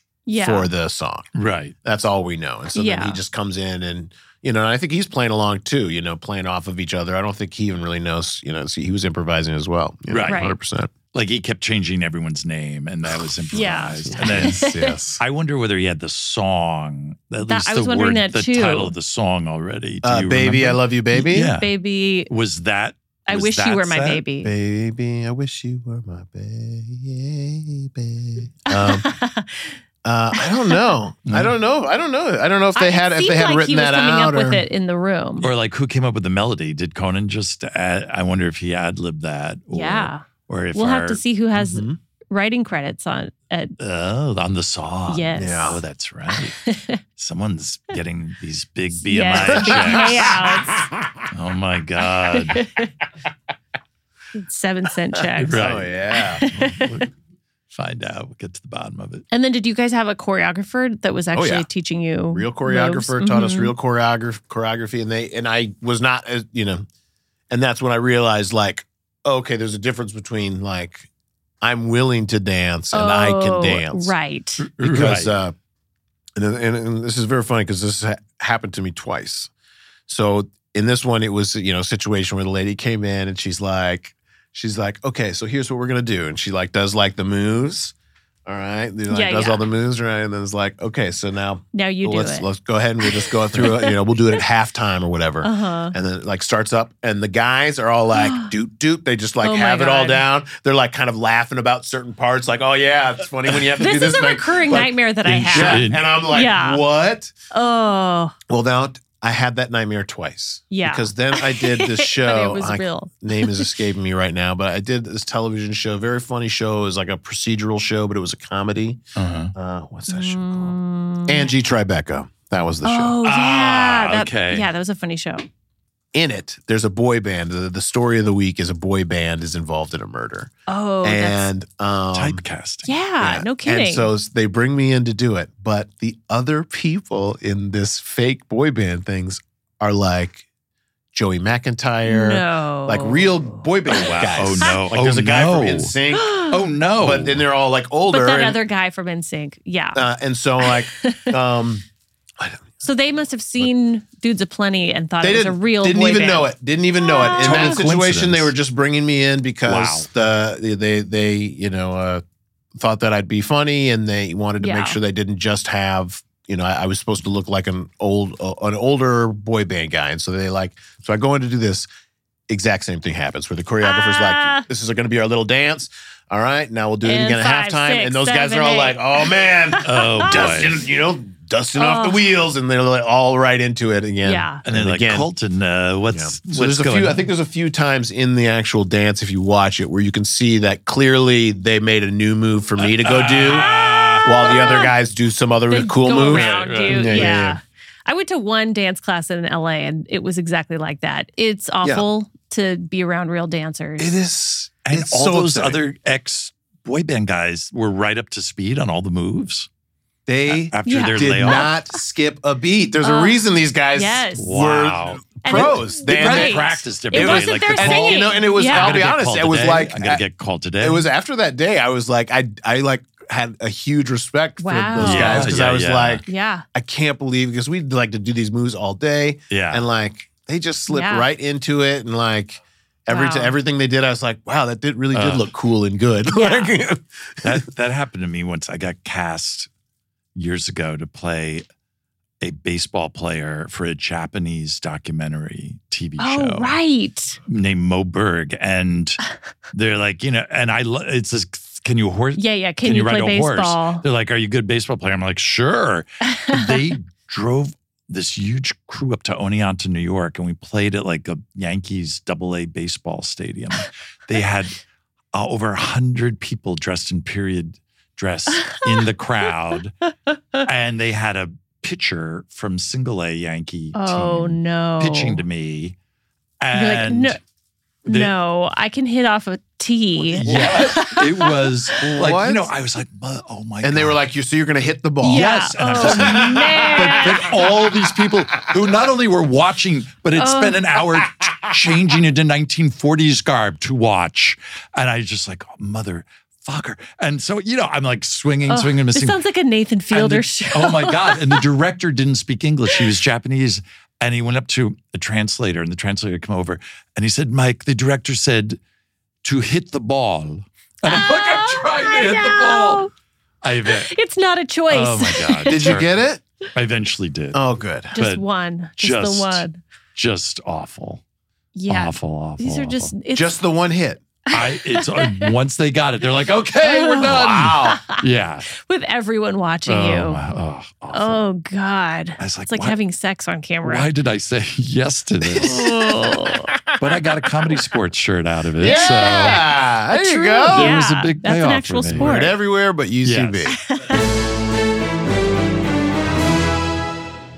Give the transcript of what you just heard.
yeah. for the song. Right. That's all we know. And so then Yeah. he just comes in and. You know, and I think he's playing along too. You know, playing off of each other. I don't think he even really knows. You know, see, he was improvising as well. you know, Right. Right. 100%. Like he kept changing everyone's name and that was Yeah. improvised. And then yes. I wonder whether he had the song, at That- least I the was wondering that word, the too. title of the song already. Do Uh, you baby, I remember? love you, baby. Yeah. Baby Was that? I was wish you that were my set? baby. Baby, I wish you were my baby. Um, uh, I don't know. I don't know. I don't know. I don't know if they had it if they seemed had like written he was that coming out up or with it in the room. Or like who came up with the melody? Did Conan just add, I wonder if he ad libbed that. Or, yeah. Or if We'll our- have to see who has Mhm. writing credits on at Oh, on the song. Yes. Yeah. Oh, that's right. Someone's getting these big BMI Yes, big checks. oh my God. seven cent checks. Right. Oh yeah. We'll find out. We'll get to the bottom of it. And then did you guys have a choreographer that was actually Oh, yeah. teaching you Real choreographer moves? taught us Mhm. real choreograph choreography, and they and I was not as you know, and that's when I realized like okay, there's a difference between like I'm willing to dance and I Oh, can dance. Right. because right. uh, and, and, and this is very funny because this ha- happened to me twice. So in this one, it was you know a situation where the lady came in and she's like, she's like, okay, so here's what we're gonna do, and she like does like the moves, All right. He like, Yeah, does yeah. all the moves right, and then it's like, okay, so now Now you do let's it. let's go ahead and we'll just go through. it, You know, we'll do it at halftime or whatever. Uh huh. and then it, like starts up and the guys are all like doot doot they just like Oh my have it all God. down they're like kind of laughing about certain parts like oh yeah it's funny when you have to do This this is a thing. recurring like, nightmare that I yeah. have. and i'm like Yeah. what Oh, well now i had that nightmare twice Yeah. because then i did But this show it was I- real. name is escaping me right now but i did this television show very funny show it was like a procedural show but it was a comedy Uh-huh. uh, what's that show called Mm. angie tribeca that was the show Oh Ah, yeah, that, okay. yeah, that was a funny show. in it, there's a boy band. The, the story of the week is a boy band is involved in a murder. Oh, that's, and um, Typecasting. yeah, no kidding. And so s- they bring me in to do it, but the other people in this fake boy band things are like Joey McIntyre, no, like real boy band Wow. guys. Oh, no. Like there's Oh, a guy from no. NSYNC, Oh no! but then they're all like older. but that and, other guy from NSYNC, yeah. uh, and so like um, so they must have seen Dudes Aplenty and thought they it was a didn't, real. didn't boy even band. Ah. know it didn't even know it in Total that situation coincidence. they were just bringing me in because the they they you know uh, thought that i'd be funny and they wanted to Yeah. make sure they didn't just have you know I, I was supposed to look like an old uh, an older boy band guy and so they like so i go in to do this exact same thing happens where the choreographer's Ah. like this is going to be our little dance all right now we'll do it And again at five, halftime six, and those guys seven, are all eight. like oh man oh dusting boy! you know dusting off Oh. the wheels and they're like all right into it again Yeah. And then like Colton, uh, what's yeah. so what's there's a going? few. I on? think there's a few times in the actual dance, if you watch it, where you can see that clearly they made a new move for me to go do, Ah! while the other guys do some other They cool go move. around Yeah, you. yeah, Yeah, yeah, yeah. I went to one dance class in LA, and it was exactly like that. It's awful to be around real dancers. It is, and it's all so those upsetting. other ex boy band guys were right up to speed on all the moves They after Yeah. their did layoff. not skip a beat. There's a Uh, reason these guys yes. were wow! And it- pros. they, They and Right. they- practiced every It day. wasn't like their the and, call. you singing. know, and it was. Yeah. I'm I'll gonna be get honest. called It was today. like I'm gonna get called today. It was after that day. I was like, I, I like had a huge respect Wow. for those Yeah, guys because yeah, I was yeah. like, yeah. I can't believe because we like to do these moves all day. yeah. and like they just slipped Yeah. right into it and like every Wow. t- everything they did i was like wow that did really did Uh. look cool and good Yeah. Like, that that happened to me once. I got cast years ago to play a baseball player for a Japanese documentary TV Oh show right. named Mo Berg, and they're like, you know, and I lo- it's this. Can you horse? Yeah, yeah. Can, Can you, you play ride a horse? baseball? They're like, are you a good baseball player? I'm like, sure. they drove this huge crew up to Oneonta, New York, and we played at like a Yankees Double A baseball stadium. they had uh, over hundred people dressed in period dress in the crowd, and they had a pitcher from Single A Yankee oh team no. pitching to me, You're like, and. "No, the- no, I can hit off a tee. Yeah, it was like What? you know. I was like, "Mu- "Oh my!" and they God." were like you so you're gonna hit the ball Yeah. Yes. And I'm Oh, just like, man. but, but all these people who not only were watching, but Oh. had spent an hour ch- changing into 1940s garb to watch. And I was just like, oh, mother fucker. And so, you know, I'm like swinging, Oh, swinging, this missing. sounds like a Nathan And the- Fielder show. Oh my God. And the director didn't speak English. He was Japanese. And he went up to a translator, and the translator came over and he said, Mike, the director said to hit the ball. And I'm like, Oh, I'm trying I to hit the know. ball. I ev- It's not a choice. Oh my God. did you get it I eventually did. oh good just but one. Just, just- the one. Just awful. Yeah. Awful, awful. These are just awful. it's just the one hit I, it's uh, once they got it, they're like, okay, we're done. Wow. Yeah. with everyone watching oh, you. my- oh, awful. Oh God. I was like, It's like why, having sex on camera. why did I say yes to this? Oh. but I got a comedy sports shirt out of it. So yeah there you True. go Yeah. It was a big That's an payoff actual for me. sport. Heard everywhere but ucb